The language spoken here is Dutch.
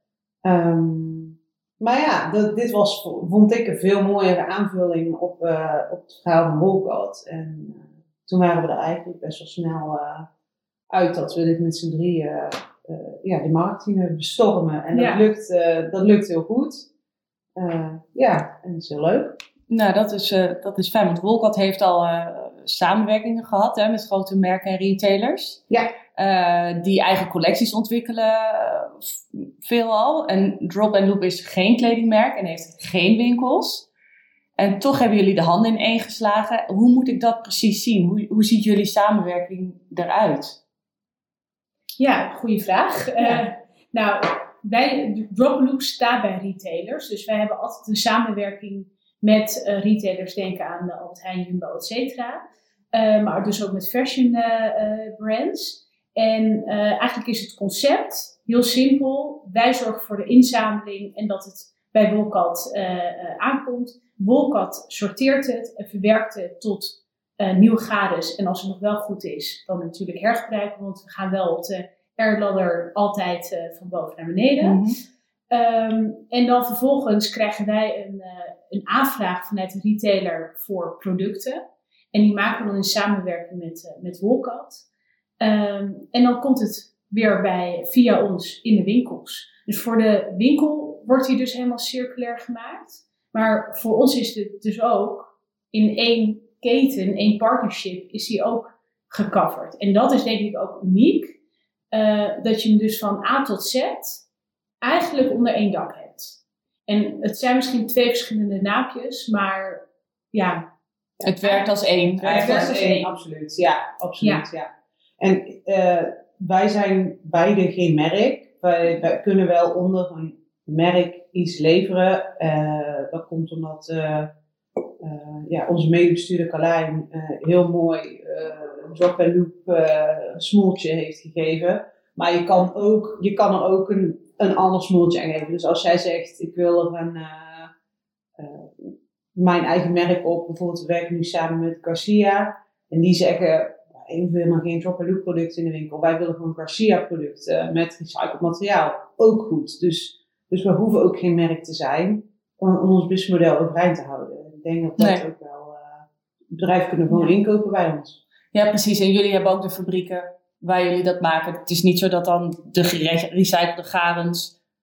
Ehm, maar ja, dat, dit was, vond ik een veel mooiere aanvulling op, eh, op het verhaal van Wolcott. En eh, toen waren we er eigenlijk best wel snel eh, uit dat we dit met z'n drieën ja, de markt gingen bestormen. En Ja. dat, lukt, dat lukt heel goed. Ja, en dat is heel leuk. Nou, dat is, dat is fijn, want Wolcott heeft al samenwerkingen gehad hè, met grote merken en retailers. Ja. Eh, die eigen collecties ontwikkelen, eh, veelal. En Drop and Loop is geen kledingmerk en heeft geen winkels. En toch hebben jullie de handen in één geslagen. Hoe moet ik dat precies zien? Hoe, hoe ziet jullie samenwerking eruit? Ja, goede vraag. Ja. Eh, nou, wij, Droploop staat bij retailers. Dus wij hebben altijd een samenwerking met retailers. Denk aan de Albert Heijn, Jumbo, et cetera. Maar dus ook met fashion brands. En eh, eigenlijk is het concept heel simpel. Wij zorgen voor de inzameling en dat het bij Wolcat eh, eh, aankomt. Wolcat sorteert het en verwerkt het tot eh nieuwe gades. En als het nog wel goed is, dan natuurlijk hergebruiken. Want we gaan wel op de airladder altijd van boven naar beneden. Mhm. Ehm, en dan vervolgens krijgen wij een, een aanvraag vanuit de retailer voor producten. En die maken we dan in samenwerking met, met Wolcat. Ehm, en dan komt het weer bij, via ons in de winkels. Dus voor de winkel wordt die dus helemaal circulair gemaakt. Maar voor ons is het dus ook in één keten, één partnership, is die ook gecoverd. En dat is denk ik ook uniek. eh, dat je hem dus van A tot Z eigenlijk onder één dak hebt. En het zijn misschien twee verschillende naapjes, maar ja, Het werkt als één. Ja, werkt als één, één. Absoluut, ja, absoluut, ja. En eh, wij zijn beide geen merk. Wij, kunnen wel onder een merk iets leveren. Uh, dat komt omdat uh, ja, onze medebestuurder Carlijn heel mooi drop and loop smoeltje heeft gegeven. Maar je kan, ook, je kan er ook een, een ander smoeltje aan geven. Dus als jij zegt, ik wil er een, mijn eigen merk op. Bijvoorbeeld, we werken nu samen met Garcia. En die zeggen, we willen geen drop and loop producten in de winkel. Wij willen gewoon Garcia producten met recycled materiaal. Ook goed. Dus, dus we hoeven ook geen merk te zijn om, om ons businessmodel overeind te houden. Ik denk dat dat ook wel, uh, bedrijven kunnen gewoon inkopen bij ons. Ja, precies. En jullie hebben ook de fabrieken waar jullie dat maken. Het is niet zo dat dan de gerecyclede garens